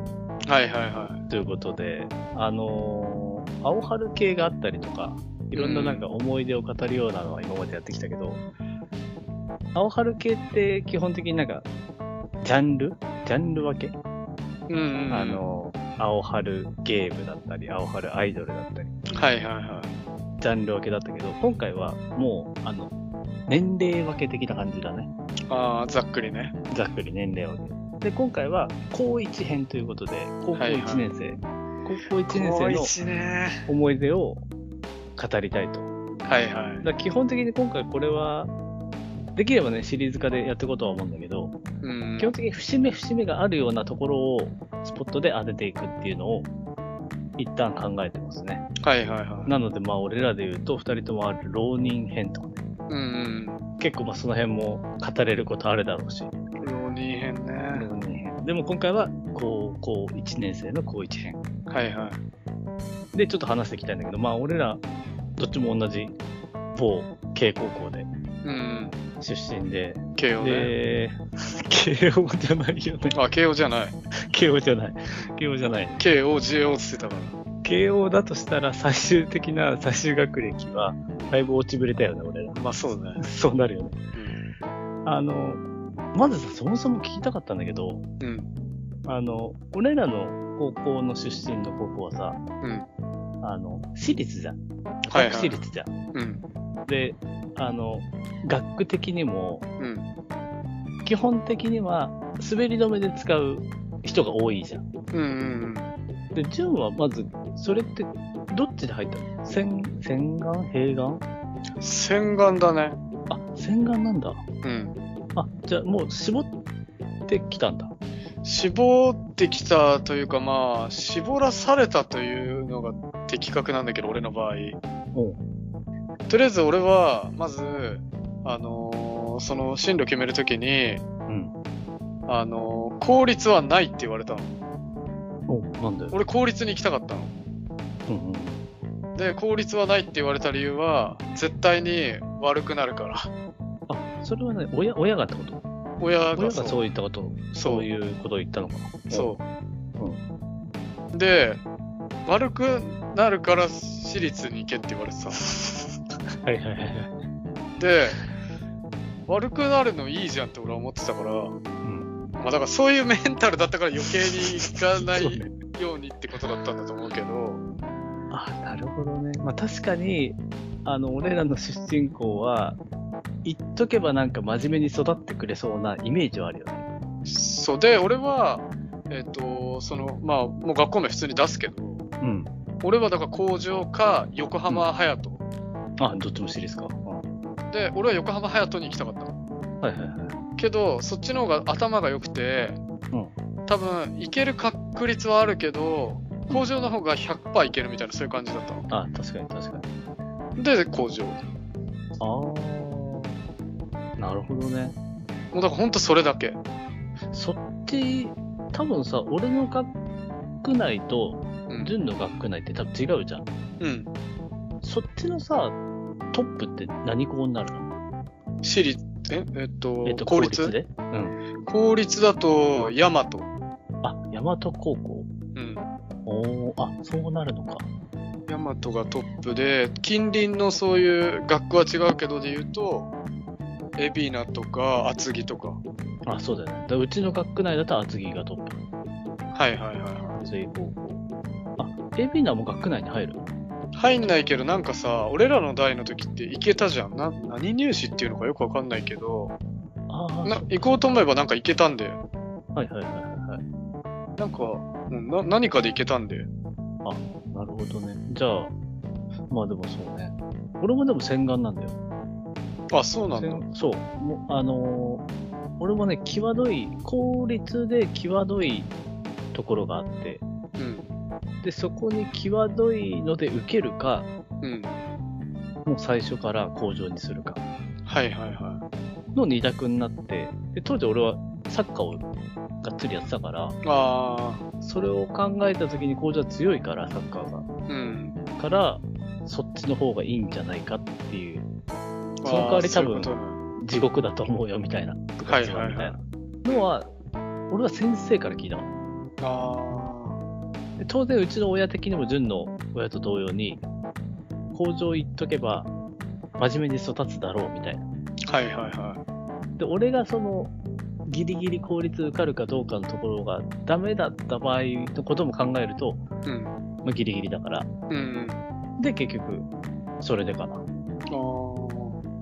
はいはいはということで、あのー、青春系があったりとか、いろんななんか思い出を語るようなのは今までやってきたけど、青春系って基本的になんか、ジャンルジャンル分け、い。うん、うん。あ、のー、青春ゲームだったり、青春アイドルだったり、はいはいはジャンル分けだったけど、今回はもう、あの、年齢分け的な感じだね。い。ああ、ざっくりね。ざっくり年齢をで今回は高1編ということで高校はいはい1年生、高校1年生の一ね。思い出を語りたいとはいはい。だから基本的に今回これはできればねシリーズ化でやっていこうとは思うんだけど、うん。基本的に節目節目があるようなところをスポットで当てていくっていうのを一旦考えてますねはいはいはい。なのでまあ俺らで言うと2人ともある浪人編とかねうん結構まあその辺も語れることあるだろうしうん。浪人編ね。浪人編でも今回は高校1年生の高1編はいはい。で、ちょっと話していきたいんだけど、まあ、俺ら、どっちも同じ、某、慶高校で、うん。出身で、慶応ね。で、慶応じゃない よね。あ、慶応じゃない。慶応じゃない。慶応じゃない。慶応、JO つってたから。慶応だとしたら、最終的な最終学歴は、だいぶ落ちぶれたよね、俺ら。 まあそうね。そうなるよね。あの、まずさ、そもそも聞きたかったんだけど、うん。あの、俺らの高校の出身の高校はさ、うんあの、私立じゃん。はいはい私立じゃん。うん。で、あの、学区的にも、うん。基本的には滑り止めで使う人が多いじゃん。うん。うん。で、純はまず、それって、どっちで入ったの洗、洗顔併願うん洗顔だね。あ、洗顔なんだ。うん。あ、じゃあもう絞ってきたんだ。絞ってきたというか、まあ、絞らされたというのが的確なんだけど、俺の場合。おうとりあえず俺は、まず、あのーその進路決めるときに、うん。あのー公立はないって言われたの。おうなんだよ。俺公立に行きたかったの。うんうん。で、公立はないって言われた理由は、絶対に悪くなるから。 あ、それはね、親、親がってこと親が親がそ。そうういったこと、そうそういうことを言ったのかな。そう。で、悪くなるから私立に行けって言われてた の。う。はいはいはい。で、悪くなるのいいじゃんって俺は思ってたから、うん。まあだからそういうメンタルだったから余計に行かなそうねいようにってことだったんだと思うけど、あなるほどね、まあ、確かにあの俺らの出身校は言っとけばなんか真面目に育ってくれそうなイメージはあるよねそうで、俺は、えっ、と、その、まあ、もう学校名普通に出すけど、うん俺はだから工場か横浜隼人、あどっちも私立か、で、俺は横浜隼人に行きたかったの。はいはいはいけど、そっちの方が頭が良くて、多分、行ける確率はあるけど、工場の方が100%行けるみたいな、そういう感じだったの。あ確かに確かにで、工場。もああなるほどねうだからほんとそれだけ。そっち多分さ俺の学区内とうん。純の学区内って多分違うじゃんうん。そっちのさトップって何校になるの、私立、え、えっと、えっと、公公立立でうん公立だと、ヤマト。あ大和高校うん。おおあそうなるのかヤマトがトップで、近隣のそういう学区は違うけどで言うと、エビナとか厚木とか。あ、そうだよね。だからうちの学区内だと厚木がトップ。はいはいはいは厚木高校。あ、エビナも学区内に入るい。入んないけど、なんかさ、俺らの代の時って行けたじゃん。な何入試っていうのかよくわかんないけど、ああ、な行こうと思えばなんか行けたんで、はいはいはいはいはい。なんか、うんな何かで行けたんで。なるほどね。じゃあ、まあでもそうね。俺もでも洗顔なんだよ。あ、そうなんだ。洗そう。もうあのー俺もね、際どい、効率で際どいところがあって、うん。で、そこに際どいので受けるか、うん。もう最初から工場にするかはいはいはの二択になって、で、当時俺はサッカーをがっつりやってたから、い。ああ、それを考えた時に工場は強いから、サッカーが。うん。から、そっちの方がいいんじゃないかっていう、あーその代わり多分そういうこ地獄だと思うよみたいな、部活はみたいなのは、俺は先生から聞いたの。とあで当然、うちの親的にも、純の親と同様に、工場行っとけば、真面目に育つだろうみたいな。あ、はいはいはで、俺がその、ギリギリ効率受かるかどうかのところがダメだった場合のことも考えると、い。うん。まあ、ギリギリだから。うん。で、結局、それでかな。ああ、